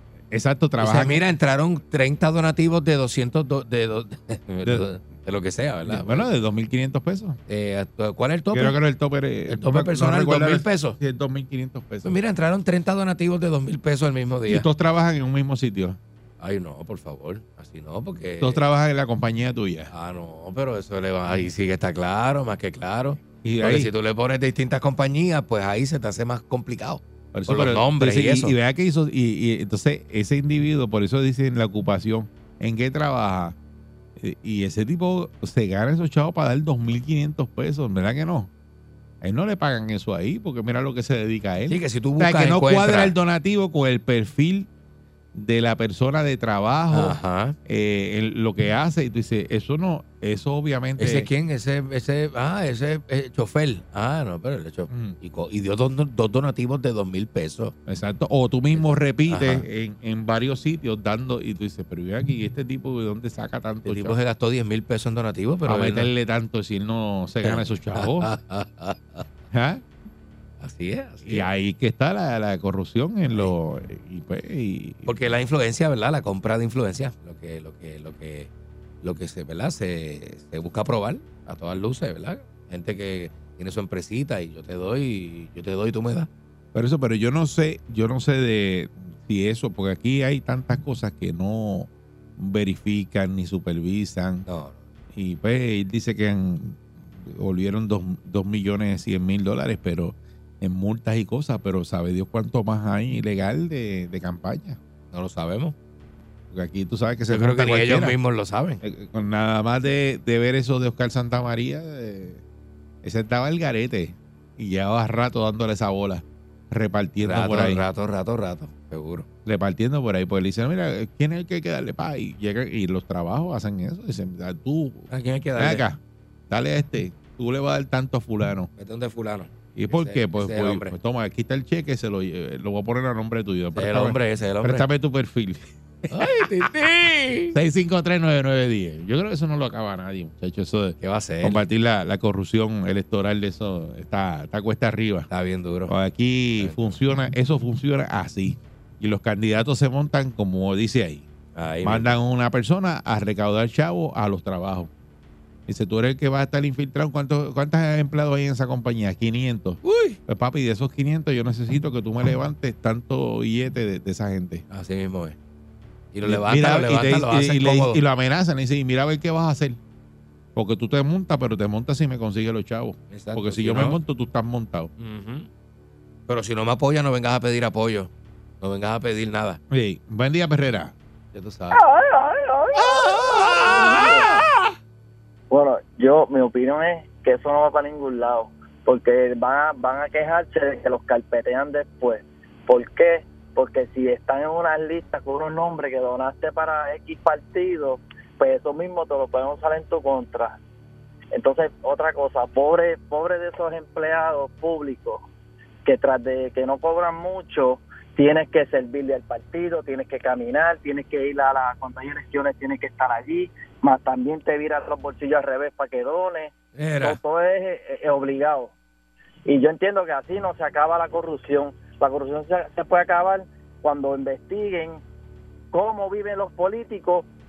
exacto O sea, trabaja mira, entraron 30 donativos de 200, do- de, do- De- de, lo que sea, ¿verdad? bueno de 2500 pesos Eh, hasta- ¿Cuál es el tope? creo que era el tope eh, el tope no personal, recuerdo 2.000 el- pesos. sí, 2500 pesos Pues mira, entraron 30 donativos de 2.000 pesos el mismo y día. todos trabajan en un mismo sitio Ay, no, por favor. Así no, porque... todos trabajan en la compañía tuya Ah, no, pero eso le va... Ahí sí que está claro, más que claro. y Porque ahí si tú le pones distintas compañías, pues ahí se te hace más complicado. por eso, con los pero- nombres entonces, y eso. vea que hizo y, y entonces ese individuo por eso dicen la ocupación en qué trabaja Eh, y ese tipo se gana esos chavos para dar 2500 pesos verdad que no a él no le pagan eso ahí porque mira lo que se dedica a él Sí, que si tú O sea, buscas, que no encuentras. cuadra el donativo con el perfil de la persona de trabajo, Ajá. eh, el- lo que hace, y tú dices, eso no, eso obviamente. ¿Ese quién? Ese, ese, ah, ese eh, chofer. Ah, no, pero el chofer. Mm, Y, co- y dio dos, dos donativos de dos mil pesos. Exacto. O tú mismo repites Ajá. en, en varios sitios dando, y tú dices, pero ven aquí, ¿este tipo de dónde saca tanto El Este tipo chavo? se gastó 10 mil pesos en donativos, pero. Para él no- meterle tanto si él no se gana esos chavos. ¿Ah? Así es. así Y es. ahí que está la, la corrupción en los. Y pues, y- Porque la influencia, ¿verdad? La compra de influencia, lo que, lo que, lo que, lo que se, ¿verdad? Se, se busca probar a todas luces, ¿verdad? Gente que tiene su empresita y yo te doy, yo te doy, tú me das. Pero eso, pero yo no sé, yo no sé de si eso, porque aquí hay tantas cosas que no verifican ni supervisan. No, Y pues él dice que han- volvieron 2 millones cien mil dólares, pero en multas y cosas, pero sabe Dios cuánto más hay ilegal de, de campaña. no lo sabemos. Porque aquí tú sabes que se Yo creo monta que ni ellos cualquiera. mismos lo saben. Eh, Con nada más de, de ver eso de Oscar Santamaría, eh, ese estaba el garete y llevaba rato dándole esa bola, repartiendo Rato, por ahí. rato, rato, rato, seguro. repartiendo por ahí. Pues le dicen, mira, ¿quién es el que hay que darle pa? Y, llega, y los trabajos hacen eso. Dicen, "Ah, tú, ¿A quién hay que ven darle? acá, dale a este. Tú le vas a dar tanto a fulano. Vete donde fulano. ¿Y por Ese- qué? Pues, ese es el pues, hombre. pues, toma, aquí está el cheque, se lo, lle- lo voy a poner a nombre tuyo. Ese es el hombre, ese es el hombre. préstame tu perfil. ¡Ay, Titi! 6539910. Yo creo que eso no lo acaba nadie, muchachos. Eso de ¿Qué va a ser? combatir la, la corrupción electoral de eso está, está cuesta arriba. Está bien duro. Aquí funciona, eso funciona así. Y los candidatos se montan como dice ahí. Ahí, mandan una persona a recaudar chavo a los trabajos. Dice, tú eres el que va a estar infiltrado. ¿Cuántos, ¿Cuántos empleados hay en esa compañía? 500. Uy. Pues papi, de esos 500 yo necesito que tú me levantes tanto billete de, de esa gente. Así mismo es. Y lo Y- levanta, lo mira, y te- levanta, lo y- hace y le- cómodo. y lo amenazan. Y dicen, mira a ver qué vas a hacer. Porque tú te montas, pero te montas si me consigues los chavos. Exacto, Porque si, yo me no- monto, tú estás montado. Ujú. Pero si no me apoyas, no vengas a pedir apoyo. No vengas a pedir nada. Sí. Buen día, Perrera. Ya tú sabes. Bueno, yo, mi opinión es que eso no va para ningún lado, porque van a, van a quejarse de que los carpetean después. ¿Por qué? Porque si están en unas listas con unos nombres que donaste para X partido, pues eso mismo te lo pueden usar en tu contra. Entonces, otra cosa, pobre, pobre de esos empleados públicos que tras de que no cobran mucho, tienes que servirle al partido, tienes que caminar, tienes que ir a las cuando hay elecciones, tienes que estar allí, más también te viras los bolsillos al revés para que dones, Era. todo es, eh, eh, obligado. Y yo entiendo que así no se acaba la corrupción. La corrupción se, se puede acabar cuando investiguen cómo viven los políticos,